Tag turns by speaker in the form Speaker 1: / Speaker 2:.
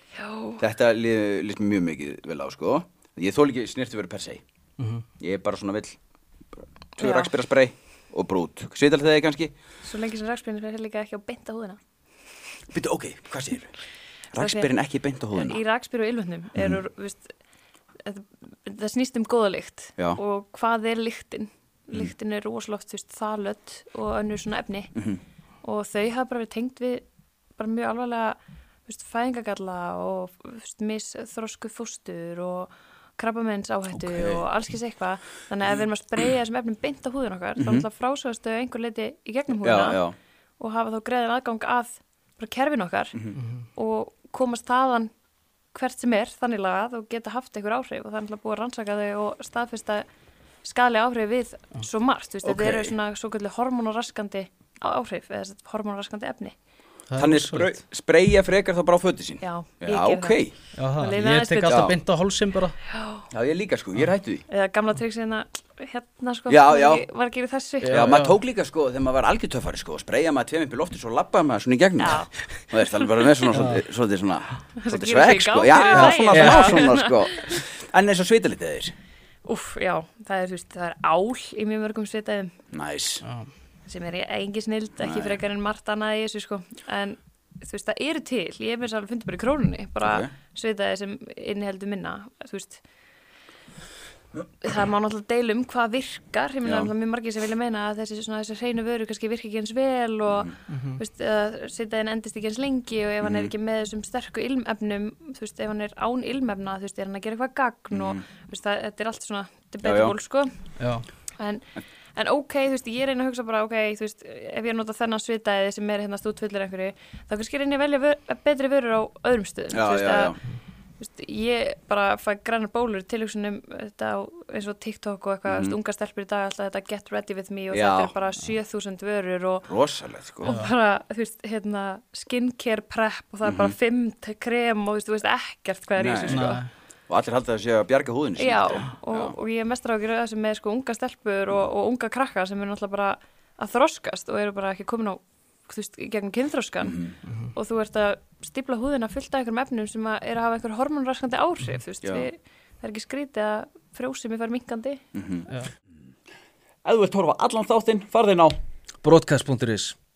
Speaker 1: Já.
Speaker 2: Þetta lið- líst mér mjög mikið vel á, sko. Ég þól ekki snirtivöru per se.
Speaker 3: Mhm.
Speaker 2: Ég er bara svona vill, tvö
Speaker 1: Já.
Speaker 2: rakspyrra spray og brút. Svital þegar kannski?
Speaker 1: Svo lengi sem rakspyrinn er líka ekki á beinta húðina.
Speaker 2: Býttu, ok, hvað segir við? Rakspyrrin ekki beint á
Speaker 1: En í
Speaker 2: hóðuna.
Speaker 1: rakspyr og ylvöndum
Speaker 2: Mhm.
Speaker 1: eru, mm. veist, þetta, það snýst um góða lykt
Speaker 2: Já. Mhm.
Speaker 1: og hvað er lyktin? Lyktin er rosalegt, þú veist, þalött og önnur svona efni
Speaker 2: Mhm.
Speaker 1: og þau hafa bara verið tengd við bara mjög alvarlega, þú veist, fæðingagalla og þú veist, misþrosku fóstur og krabbamenns áhættu
Speaker 2: Ókei.
Speaker 1: og alls kynst eitthvað þannig að ef við erum að spreyja þessum efnum beint á húðun okkar, mm -hmm. þá náttúrulega frásöðast þau að einhver leiti í gegnum
Speaker 2: Mhm. Já,
Speaker 1: húðuna
Speaker 2: já.
Speaker 1: og hafa þá greiðan aðgang að bara kerfin okkar
Speaker 2: Mhm.
Speaker 3: Mhm.
Speaker 1: og komast þaðan hvert sem er þannig lagað og geta haft einhver áhrif og það er alltaf búið að rannsaka þau og staðfesta skali áhrif við svo margt, þú veist,
Speaker 2: Ok.
Speaker 1: þetta eru svona svo kallir hormonaraskandi á- áhrif eða sem sagt hormonaraskandi efni
Speaker 3: Það er
Speaker 2: Þannig
Speaker 3: rosalegt.
Speaker 2: spra- spreyja frekar þá bara á fötu sín.
Speaker 1: Já, ég
Speaker 2: Já,
Speaker 1: geri
Speaker 2: ok.
Speaker 3: Já, það,
Speaker 1: Leiðin
Speaker 3: ég
Speaker 1: aðeins
Speaker 3: tek
Speaker 1: betur.
Speaker 3: alltaf
Speaker 2: Já.
Speaker 3: beint á hálsinn bara
Speaker 2: Já, ég líka sko, ég er hættu því.
Speaker 1: eða gamla triksina hérna sko
Speaker 2: Já,
Speaker 1: var
Speaker 2: já.
Speaker 1: ekki- var að gera þessu
Speaker 2: Já,
Speaker 3: Já,
Speaker 2: maður
Speaker 3: já.
Speaker 2: tók líka sko, þegar maður var algjörtöfari sko, spreyja maður tveim upp í lofti svo labbaði maður svona í gegnum.
Speaker 1: Já.
Speaker 2: Þú veist, alveg bara með svona, svolítið, svolítið svona, svolítið
Speaker 1: gíra sig
Speaker 2: sveg
Speaker 1: í
Speaker 2: sko.
Speaker 1: gang
Speaker 2: Já,
Speaker 1: fyrir
Speaker 2: svona, svona,
Speaker 1: daginn. Já.
Speaker 2: svona, sko. En eins og svitalitið þeir.
Speaker 1: Úff, já, það er, þú veist, það er ál í mjög mörgum svitaðum
Speaker 2: Næs.
Speaker 1: sem er engi snild, ekki frekar en margt annað í þessu sko, en þú veist, það eru til, ég hef mér svolítið fundið bara í krónunni bara
Speaker 2: Ok.
Speaker 1: svitaði sem inniheldur minna þú veist það má náttúrulega deila um hvað virkar ég meina
Speaker 2: Já.
Speaker 1: það er mjög margir sem vilja meina að þessi, svona, þessi hreinu vöru kannski virka ekki eins vel og
Speaker 2: Mhm.
Speaker 1: mm -hmm. svitaðin endist ekki eins lengi og ef hann er ekki með þessum sterku ilmefnum, þú veist, ef hann er án ilmefna þú veist, er hann að gera eitthvað gagn og
Speaker 2: Mhm.
Speaker 1: þú veist, það, þetta er allt svona debatable sko
Speaker 3: Já,
Speaker 1: en, en ok, þú veist, ég reyna að hugsa bara ok, þú veist, ef ég nota þennan svitaði sem er hérna stútvöldur einhverju þá kannski reyna ég að velja vör, betri vörur á öðrum stöðum
Speaker 2: Já,
Speaker 1: þú veist,
Speaker 2: já, já.
Speaker 1: Að, þú veist, ég bara fæ grannar bólur tilhugsunum þetta á eins og TikTok og eitthvað, mm. unga stelpur í dag alltaf þetta get ready with me og
Speaker 2: Mhm. Já.
Speaker 1: þetta er bara 7000 vörur og,
Speaker 2: Rosalegt sko.
Speaker 1: og bara, þú veist, hérna skincare prep og það er
Speaker 2: Mhm.
Speaker 1: bara 5 krem og þú veist, þú veist ekkert hvað er í
Speaker 2: Nei.
Speaker 1: þessu sko.
Speaker 3: Nei.
Speaker 2: Og allir halda þessi að bjarga húðinu sín.
Speaker 1: Já,
Speaker 2: sko.
Speaker 1: og, og ég er mestar á að gera þessu með sko unga stelpur og, og unga krakka sem eru náttúrulega bara að þroskast og eru bara ekki komin á, þú veist, gegn kynþroskan
Speaker 2: Mhm,
Speaker 1: og þú ert að stípla húðina fullt af einhverjum efnum sem að er að hafa einhver hormonraskandi áhrif, þú veist,
Speaker 2: Já.
Speaker 1: við, það er ekki skrítið að frjósið mér fara minkandi.
Speaker 2: mhm.
Speaker 3: já.
Speaker 2: Ef þú vilt horfa á allan þáttinn, farðin á.
Speaker 3: Broadcast.is